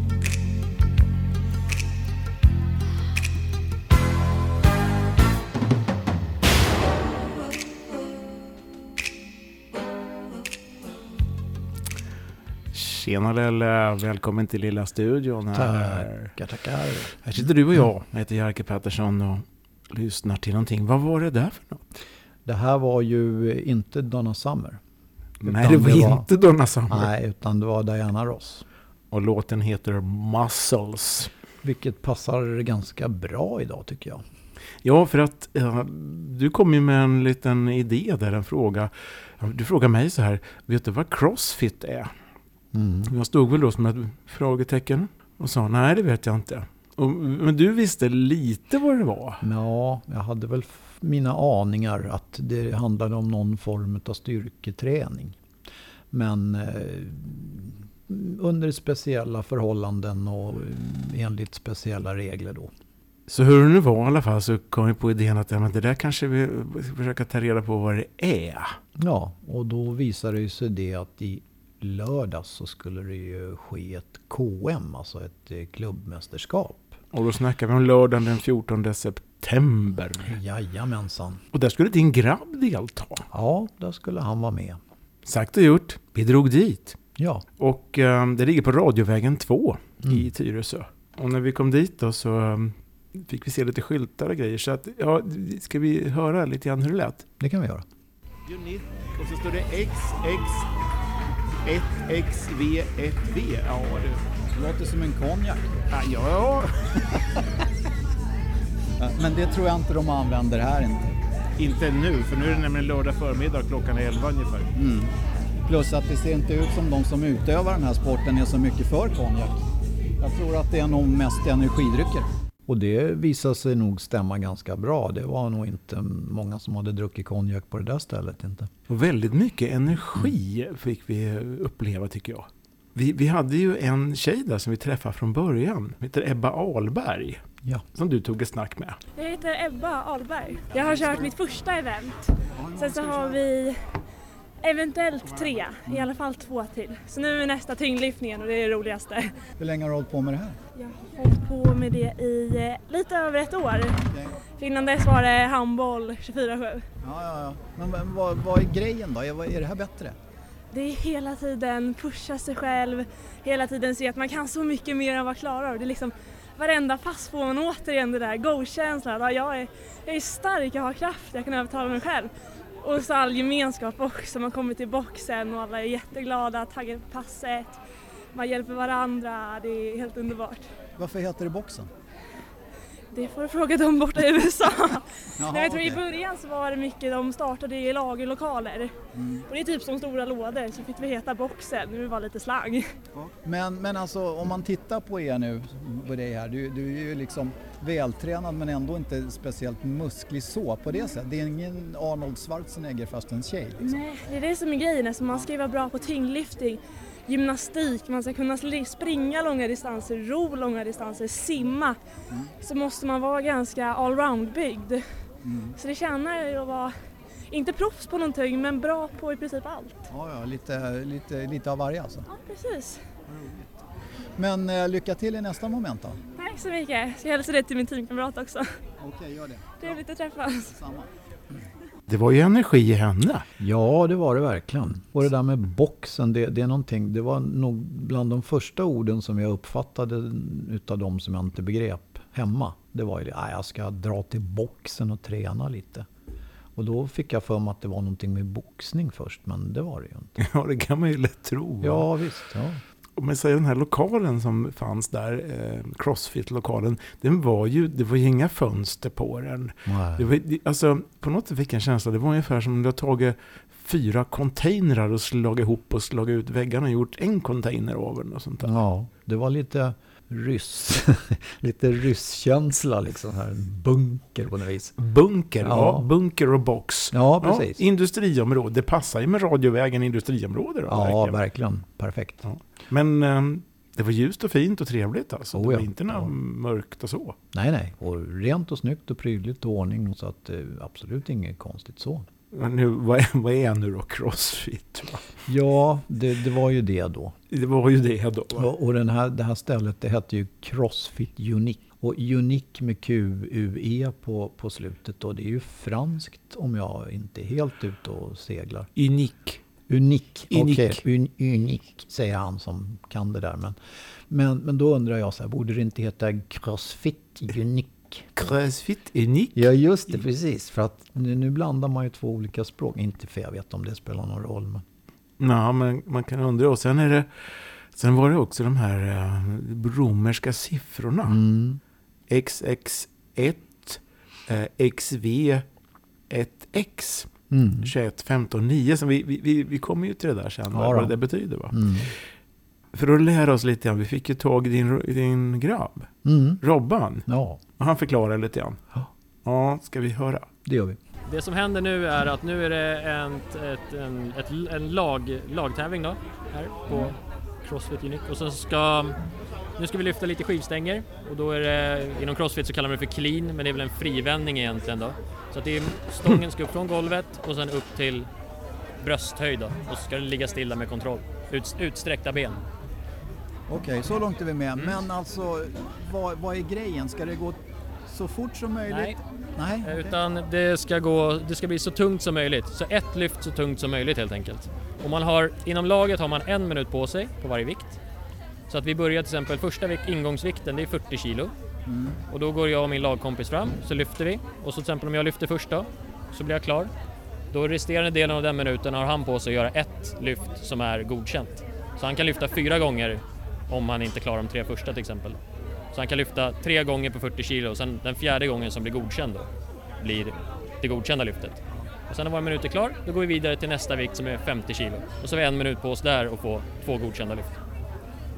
Tjena Lelle, välkommen till lilla studion här. Tackar, tackar. Här sitter du och jag, jag heter Jerker Pettersson och lyssnar till någonting. Vad var det där för något? Det här var ju inte Donna Summer. Utan Nej, det var det var- inte Donna Summer. Nej, utan det var Diana Ross. Och låten heter Muscles. Vilket passar ganska bra idag tycker jag. Ja, för att eh, du kom ju med en liten idé där, en fråga. Du frågar mig så här, vet du vad crossfit är? Mm. Jag stod väl då som ett frågetecken och sa nej, det vet jag inte. Och, men du visste lite vad det var. Ja, jag hade väl f- mina aningar att det handlade om någon form av styrketräning. Men eh, under speciella förhållanden och eh, enligt speciella regler då. Så hur det nu var i alla fall så kom vi på idén att ja, men det där kanske vi ska försöka ta reda på vad det är. Ja, och då visade det ju sig det att i lördags så skulle det ju ske ett KM, alltså ett eh, klubbmästerskap. Och då snackar vi om lördagen den 14 september. Jajamensan. Och där skulle din grabb delta. Ja, där skulle han vara med. Sagt och gjort, vi drog dit. Ja. Och eh, det ligger på Radiovägen 2 i Mm. Tyresö. Och när vi kom dit då så eh, fick vi se lite skyltar och grejer. Så att, ja, ska vi höra lite grann hur det lät? Det kan vi göra. Unit och så står det XX1XV1V. Ja, det... Låter som en konjak. Ja, ja, Men det tror jag inte de använder här inte. inte nu, för nu är det nämligen lördag förmiddag klockan 11 ungefär. Plus att det ser inte ut som de som utövar den här sporten är så mycket för konjak. Jag tror att det är nog mest energidrycker. Och det visade sig nog stämma ganska bra. Det var nog inte många som hade druckit konjak på det där stället inte. Och väldigt mycket energi fick vi uppleva tycker jag. Vi, vi hade ju en tjej där som vi träffade från början, hon heter Ebba Ahlberg, Ja. som du tog ett snack med. Jag heter Ebba Ahlberg. Jag har kört mitt första event. Sen så har vi eventuellt tre, i alla fall två till. Så nu är nästa tyngdlyftningen och det är det roligaste. Hur länge har du hållit på med det här? Jag har hållit på med det i eh, lite över ett år. För Innan dess var det handboll 24-7. Ja, ja, ja. Men, men vad, vad är grejen då? Är, vad- är det här bättre? Det är hela tiden pusha sig själv, hela tiden se att man kan så mycket mer än vad man klarar av. Det är liksom, varenda pass får man återigen det där go-känslan. Ja, jag, är, jag är stark, jag har kraft, jag kan övertala mig själv. Och så all gemenskap också, man kommer till boxen och alla är jätteglada, taggar på passet. Man hjälper varandra, det är helt underbart. Varför heter det boxen? Det får du fråga dem borta i USA. Jaha, Nej, jag tror i okej. början så var det mycket de startade i lagerlokaler. Och det är typ som stora lådor, så fick vi heta boxen, nu var det lite slang. Men, men alltså om man tittar på er nu, på dig här, du, du är ju liksom vältränad men ändå inte speciellt musklig så på det sättet. Det är ingen Arnold Schwarzenegger fast en tjej. Liksom. Nej, det är det som är grejen. Alltså man ska ju vara bra på tyngdlyftning, gymnastik, man ska kunna sli- springa långa distanser, ro långa distanser, simma. Så måste man vara ganska allround-byggd. Mm. Så det tjänar jag ju att vara, inte proffs på någonting, men bra på i princip allt. Ja, ja lite, lite, lite av varje alltså. Ja, precis. Men eh, lycka till i nästa moment då. Tack så mycket. Jag ska hälsa det till min teamkamrat också. Okej, gör det. Trevligt att träffas. Samma. Det var ju energi i henne. Ja, det var det verkligen. Och det där med boxen, det, det är någonting, det var nog bland de första orden som jag uppfattade utav de som jag inte begrep hemma. Det var ju det, "Ah, jag ska dra till boxen och träna lite. Och då fick jag för mig att det var någonting med boxning först, men det var det ju inte. Ja, det kan man ju lätt tro. Ja, visst. Ja. Men så är den här lokalen som fanns där, eh, Crossfit-lokalen, den var ju, det var ju inga fönster på den. Det Nej. var, det- alltså, på något sätt fick jag en känsla, det var ungefär som om du har tagit fyra containrar och slagit ihop och slagit ut väggarna och gjort en container av den och sånt där. Ja, det var lite ryss, lite rysskänsla liksom. Här, en bunker på något vis. Bunker, ja. Ja. bunker och box. Ja, Ja, precis. industriområde, det passar ju med radiovägen industriområde. Då, Ja, verkligen. verkligen. Perfekt. Men ehm, det var ljust och fint och trevligt alltså. Oh, det var ja. inte något Ja. mörkt och så. Nej, nej. Och rent och snyggt och prydligt och ordning. Så att eh, absolut inget konstigt så. Men nu, vad, är, vad är nu då Crossfit? Va? Ja, det, det var ju det då. Det var ju det då. Va? Och, och den här, det här stället det hette ju Crossfit Unique. Och Unique med Q-U-E på, på slutet då. Det är ju franskt om jag inte är helt ute och seglar. Unik. Unik. Unik. Okej, Un, unik säger han som kan det där. Men, men, men då undrar jag så här, borde det inte heta Crossfit Unique? Crossfit unik. Ja just det, precis. För att nu, nu blandar man ju två olika språk. Inte för jag vet om det spelar någon roll. Men Ja, men man kan undra. Och sen, är det, sen var det också de här eh, romerska siffrorna. mm, XX1, eh, XV1X. mm, 21, 15, 9. Så vi, vi- vi, vi kommer ju till det där sen, Ja vad då. det där betyder. Va? mm, För att lära oss lite grann, vi fick ju tag i din, din grabb, mm. Robban. Ja, Och han förklarade lite grann. Ja. Ja, ska vi höra? det gör vi. Det som händer nu är att nu är det en, ett, en, ett, en lag, lagtävling då, här på Crossfit Unique. Och så ska, nu ska vi lyfta lite skivstänger och då är det, inom Crossfit så kallar man det för clean, men det är väl en frivändning egentligen då. Så att det är, stången ska upp från golvet och sen upp till brösthöjd då. Och så ska den ligga stilla med kontroll. Ut, utsträckta ben. Okej, så långt är vi med. Men alltså, vad, vad är grejen? Ska det gå så fort som Nej, möjligt? Nej. okej. Eh, Utan det ska, gå, det ska bli så tungt som möjligt. Så ett lyft så tungt som möjligt helt enkelt. Och man har, inom laget har man en minut på sig på varje vikt. Så att vi börjar till exempel, första vik- ingångsvikten det är 40 kilo. Mm. Och då går jag och min lagkompis fram, så lyfter vi. Och så till exempel om jag lyfter först då, så blir jag klar. Då resterande delen av den minuten har han på sig att göra ett lyft som är godkänt. Så han kan lyfta fyra gånger om han inte klarar de tre första till exempel. Så han kan lyfta tre gånger på 40 kilo och sen den fjärde gången som blir godkänd då blir det godkända lyftet. Och sen när vår minut är klar, då går vi vidare till nästa vikt som är 50 kilo. Och så har vi en minut på oss där och få två godkända lyft.